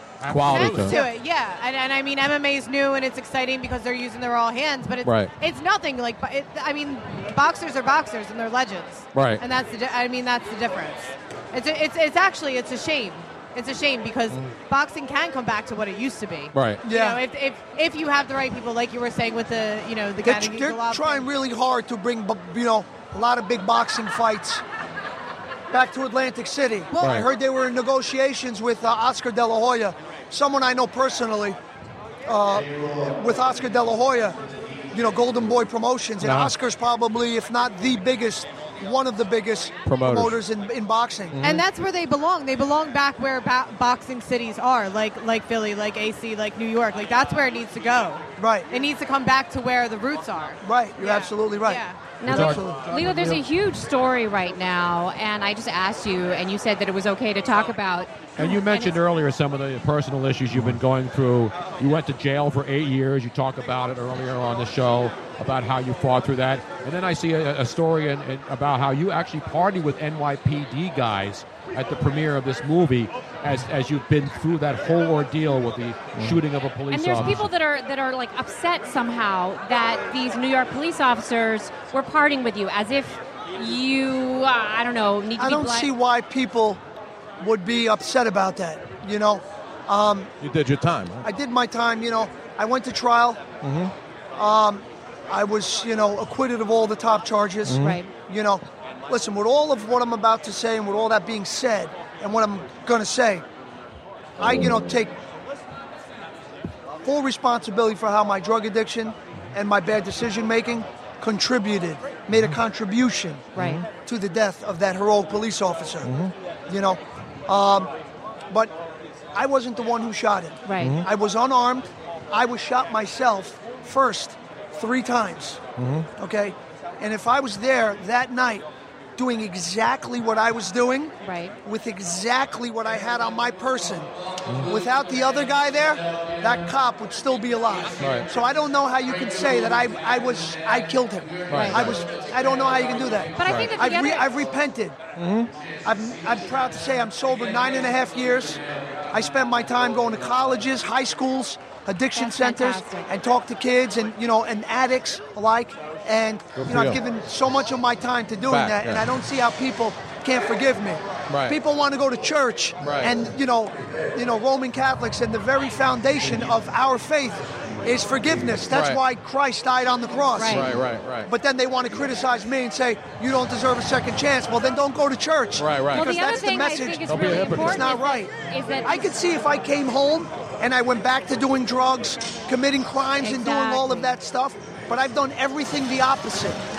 Quality. sense to it. to it. Yeah, and, and I mean MMA is new and it's exciting because they're using their all hands, but it's Right. it's nothing like. but It, I mean, boxers are boxers and they're legends. Right. And that's the. di- I mean, that's the difference. It's a, it's it's actually it's a shame. It's a shame because boxing can come back to what it used to be. Mm. Right. You Yeah. know, if, if if you have the right people, like you were saying with the you know the They're, guy that you they're go out trying with. really hard to bring, bu- you know, a lot of big boxing fights back to Atlantic City. Well- I heard they were in negotiations with uh, Oscar De La Hoya, someone I know personally. Uh, with Oscar De La Hoya, you know, Golden Boy Promotions, and Uh-huh. Oscar's probably, if not the biggest one of the biggest Promoters. Mm-hmm. promoters in, in boxing. And that's where they belong. They belong back where ba- boxing cities are, like like Philly, like AC, like New York. Like that's where it needs to go. Right. It needs to come back to where the roots are. Right. You're Yeah. absolutely right. Yeah. Now, It's Leo- our- Leo, there's a huge story right now, and I just asked you, and you said that it was okay to talk about. And you mentioned it's- earlier some of the personal issues you've been going through. You went to jail for eight years. You talk about it earlier on the show about how you fought through that. And then I see a, a story in, in, about how you actually party with NYPD guys at the premiere of this movie as, as you've been through that whole ordeal with the shooting of a police And there's officer. people that are that are like upset somehow that these New York police officers were parting with you as if you, uh, I don't know, need to I be don't bli- see why people would be upset about that. You know, Um, You did your time. Huh? I did my time. You know, I went to trial. Um, I was, you know, acquitted of all the top charges. Right. You know, listen, with all of what I'm about to say and with all that being said and what I'm going to say, I, you know, take full responsibility for how my drug addiction and my bad decision making contributed, made a contribution Right. to the death of that heroic police officer. You know, um, but I wasn't the one who shot him. Right. Mm-hmm. Mhm. I was unarmed. I was shot myself first three times. Mm-hmm. Okay, and if I was there that night doing exactly what I was doing, Right. with exactly what I had on my person, without the other guy there, that cop would still be alive. Right. So I don't know how you can say that I I was I killed him. Right. I was I don't know how you can do that. But I think that the I've, re- other- I've repented. Mm-hmm. I'm, I'm proud to say I'm sober nine and a half years. I spent my time going to colleges, high schools, addiction That's centers, fantastic. and talk to kids and you know and addicts alike. And Good you for know you. I've given so much of my time to doing Back, that, and yeah. I don't see how people can't forgive me. Right. People want to go to church, Right. and you know, you know Roman Catholics, and the very foundation of our faith is forgiveness. That's Right. why Christ died on the cross. Right. Right, right, right. But then they want to criticize me and say, you don't deserve a second chance. Well, then don't go to church. Right, right. Well, Because the other that's the thing I message. think is Don't be a really hypocrite. important It's not right. is that- is that I could see if I came home and I went back to doing drugs, committing crimes, and doing all Exactly. of that stuff, but I've done everything the opposite.